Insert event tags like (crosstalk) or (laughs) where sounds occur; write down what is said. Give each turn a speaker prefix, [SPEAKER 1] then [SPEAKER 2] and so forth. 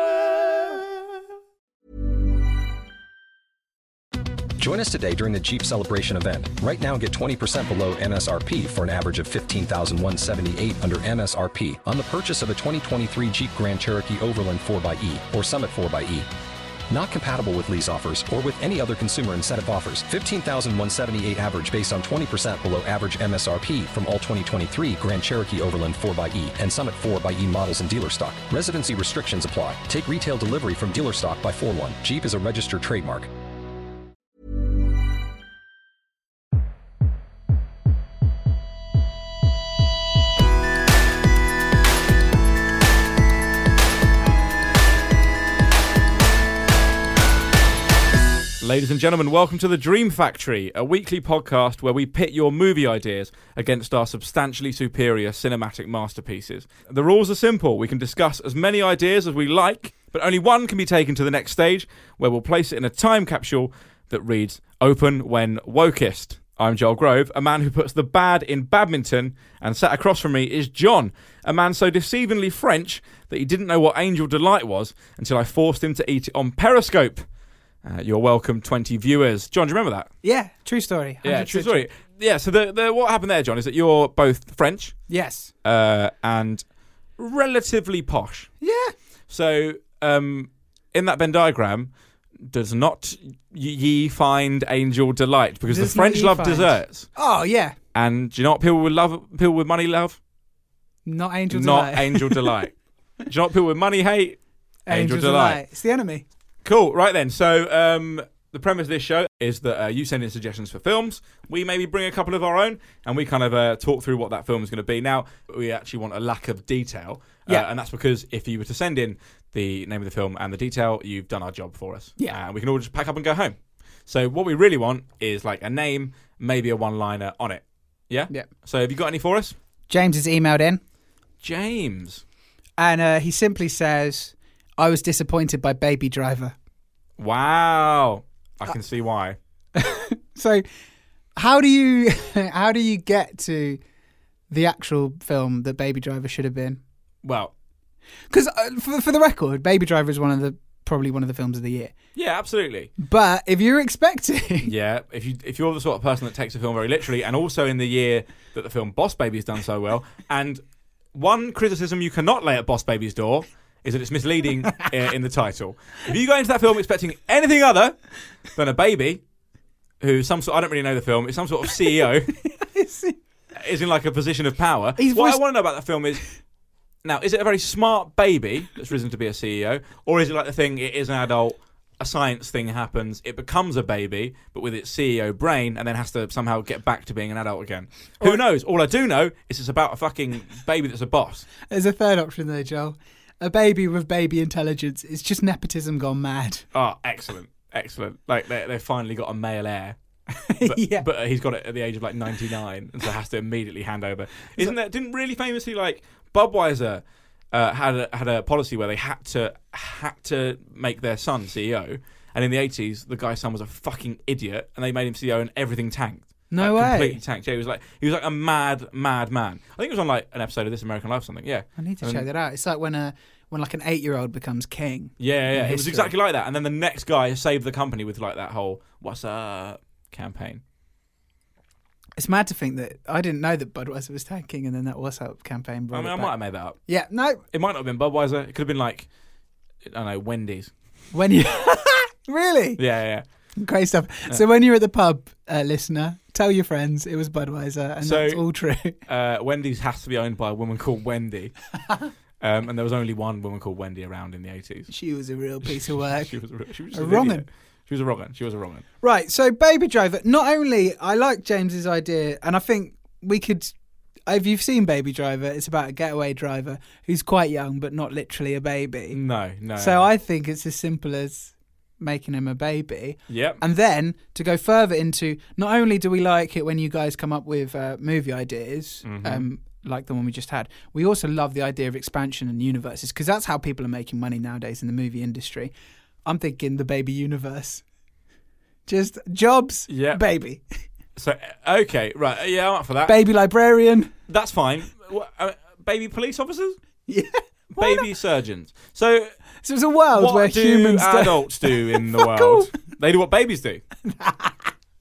[SPEAKER 1] Join us today during the Jeep Celebration event. Right now, get 20% below MSRP for an average of 15178 under MSRP on the purchase of a 2023 Jeep Grand Cherokee Overland 4xE or Summit 4xE. Not compatible with lease offers or with any other consumer incentive offers. 15,178 average based on 20% below average MSRP from all 2023 Grand Cherokee Overland 4xE and Summit 4xE models in dealer stock. Residency restrictions apply. Take retail delivery from dealer stock by 4 1. Jeep is a registered trademark.
[SPEAKER 2] Ladies and gentlemen, welcome to The Dream Factory, a weekly podcast where we pit your movie ideas against our substantially superior cinematic masterpieces. The rules are simple we can discuss as many ideas as we like, but only one can be taken to the next stage, where we'll place it in a time capsule that reads Open When Wokest. I'm Joel Grove, a man who puts the bad in badminton, and sat across from me is John, a man so deceivingly French that he didn't know what Angel Delight was until I forced him to eat it on Periscope. Uh, you're welcome, 20 viewers. John, do you remember that?
[SPEAKER 3] Yeah, true story.
[SPEAKER 2] Yeah, true
[SPEAKER 3] 100%.
[SPEAKER 2] story. Yeah, so the, the, what happened there, John, is that you're both French
[SPEAKER 3] Yes.
[SPEAKER 2] uh, and relatively posh.
[SPEAKER 3] Yeah.
[SPEAKER 2] So um, in that Venn diagram, does not y- ye find angel delight because
[SPEAKER 3] Does
[SPEAKER 2] the
[SPEAKER 3] not
[SPEAKER 2] French
[SPEAKER 3] ye
[SPEAKER 2] love
[SPEAKER 3] find-
[SPEAKER 2] desserts.
[SPEAKER 3] Oh yeah.
[SPEAKER 2] And do you know what people with love? People with money love?
[SPEAKER 3] Not angel
[SPEAKER 2] not
[SPEAKER 3] delight.
[SPEAKER 2] angel
[SPEAKER 3] (laughs)
[SPEAKER 2] delight. Do you know what people with money hate? Angel Delight.
[SPEAKER 3] It's the enemy.
[SPEAKER 2] Cool. Right then. So um, the premise of this show is that uh, you send in suggestions for films. We maybe bring a couple of our own, and we kind of uh, talk through what that film is going to be. Now we actually want a lack of detail, uh,
[SPEAKER 3] Yeah.
[SPEAKER 2] and that's because if you were to send in the name of the film and the detail, you've done our job for us.
[SPEAKER 3] Yeah.
[SPEAKER 2] and we can all just pack up and go home. So what we really want is like a name, maybe a one-liner on it. Yeah.
[SPEAKER 3] Yeah.
[SPEAKER 2] So have you got any for us,
[SPEAKER 3] James is emailed in,
[SPEAKER 2] James?
[SPEAKER 3] and uh, he simply says, "I was disappointed by Baby Driver."
[SPEAKER 2] Wow.
[SPEAKER 3] Uh,
[SPEAKER 2] I can see why.
[SPEAKER 3] So, how do you (laughs) how do you get to the actual film that Baby Driver should have been?
[SPEAKER 2] Well,
[SPEAKER 3] Because uh, for, for the record, Baby Driver is one of the probably one of the films of the year.
[SPEAKER 2] yeah, absolutely.
[SPEAKER 3] But if you're expecting, (laughs)
[SPEAKER 2] Yeah, if you if you're the sort of person that takes a film very literally, and also in the year that the film Boss Baby's done so well, and one criticism you cannot lay at Boss Baby's door is that it's misleading uh, in the title. If you go into that film expecting anything other than a baby, who some sort I don't really know the film, is some sort of
[SPEAKER 3] (laughs)
[SPEAKER 2] CEO, is in like a position of power.
[SPEAKER 3] He's
[SPEAKER 2] what I
[SPEAKER 3] voiced-
[SPEAKER 2] want to know about that film is. Now, is it a very smart baby that's risen to be a CEO, or is it like the thing? It is an adult. A science thing happens. It becomes a baby, but with its CEO brain, and then has to somehow get back to being an adult again. Who knows? All I do know is it's about a fucking baby that's a boss.
[SPEAKER 3] there's a third option there, Joel. A baby with baby intelligence. It's just nepotism gone mad.
[SPEAKER 2] Ah, excellent, excellent. Like they they finally got a male
[SPEAKER 3] (laughs)
[SPEAKER 2] heir, but,
[SPEAKER 3] yeah.
[SPEAKER 2] but uh, he's got it at the age of like ninety nine, and so has to immediately hand over. Isn't that didn't really famously like Budweiser uh, had a, had a policy where they had to had to make their son CEO, and in the eighties the guy's son was a fucking idiot, and they made him CEO, and everything tanked.
[SPEAKER 3] No
[SPEAKER 2] Like,
[SPEAKER 3] way.
[SPEAKER 2] Completely tanked. Yeah, he was like he was like a mad mad man. I think it was on like an episode of This American Life or something. Yeah.
[SPEAKER 3] I need to
[SPEAKER 2] Um,
[SPEAKER 3] check that out. It's like when a when like an eight year old becomes king.
[SPEAKER 2] Yeah, yeah,
[SPEAKER 3] in
[SPEAKER 2] it was
[SPEAKER 3] history.
[SPEAKER 2] exactly like that. And then the next guy saved the company with like that whole "What's up" campaign.
[SPEAKER 3] It's mad to think that I didn't know that Budweiser was tanking, and then that WhatsApp campaign.
[SPEAKER 2] I
[SPEAKER 3] brought
[SPEAKER 2] mean,
[SPEAKER 3] it
[SPEAKER 2] I
[SPEAKER 3] back.
[SPEAKER 2] might have made that up.
[SPEAKER 3] Yeah, no.
[SPEAKER 2] It might not have been Budweiser. It could have been like I don't know Wendy's.
[SPEAKER 3] When you (laughs) really
[SPEAKER 2] Yeah, yeah.
[SPEAKER 3] great stuff. So when you're at the pub, uh, listener, tell your friends it was Budweiser, and
[SPEAKER 2] So-
[SPEAKER 3] that's all true. (laughs)
[SPEAKER 2] yeah. Uh, Wendy's has to be owned by a woman called Wendy, um, and there was only one woman called Wendy around in the eighties.
[SPEAKER 3] she was a real piece of work.
[SPEAKER 2] (laughs) She was a, she was
[SPEAKER 3] A
[SPEAKER 2] just an
[SPEAKER 3] wrong'un.
[SPEAKER 2] idiot. She was a wrong She was a wrong
[SPEAKER 3] Right, so Baby Driver. Not only I like James's idea, and I think we could. If you've seen Baby Driver, it's about a getaway driver who's quite young but not literally a baby.
[SPEAKER 2] No, no.
[SPEAKER 3] So I think it's as simple as making him a baby.
[SPEAKER 2] Yep.
[SPEAKER 3] And then to go further into, not only do we like it when you guys come up with uh, movie ideas,
[SPEAKER 2] Mm-hmm.
[SPEAKER 3] um, like the one we just had, we also love the idea of expansion and universes because that's how people are making money nowadays in the movie industry. I'm thinking the baby universe. Just jobs,
[SPEAKER 2] Yeah.
[SPEAKER 3] baby.
[SPEAKER 2] So uh, okay, right, yeah, I'm up for that.
[SPEAKER 3] Baby librarian. (laughs)
[SPEAKER 2] That's fine. What, uh, baby police officers,
[SPEAKER 3] Yeah.
[SPEAKER 2] baby surgeons. So
[SPEAKER 3] So it's a world
[SPEAKER 2] what
[SPEAKER 3] where
[SPEAKER 2] do
[SPEAKER 3] humans (laughs)
[SPEAKER 2] adults do in the world?
[SPEAKER 3] all.
[SPEAKER 2] They do what babies do.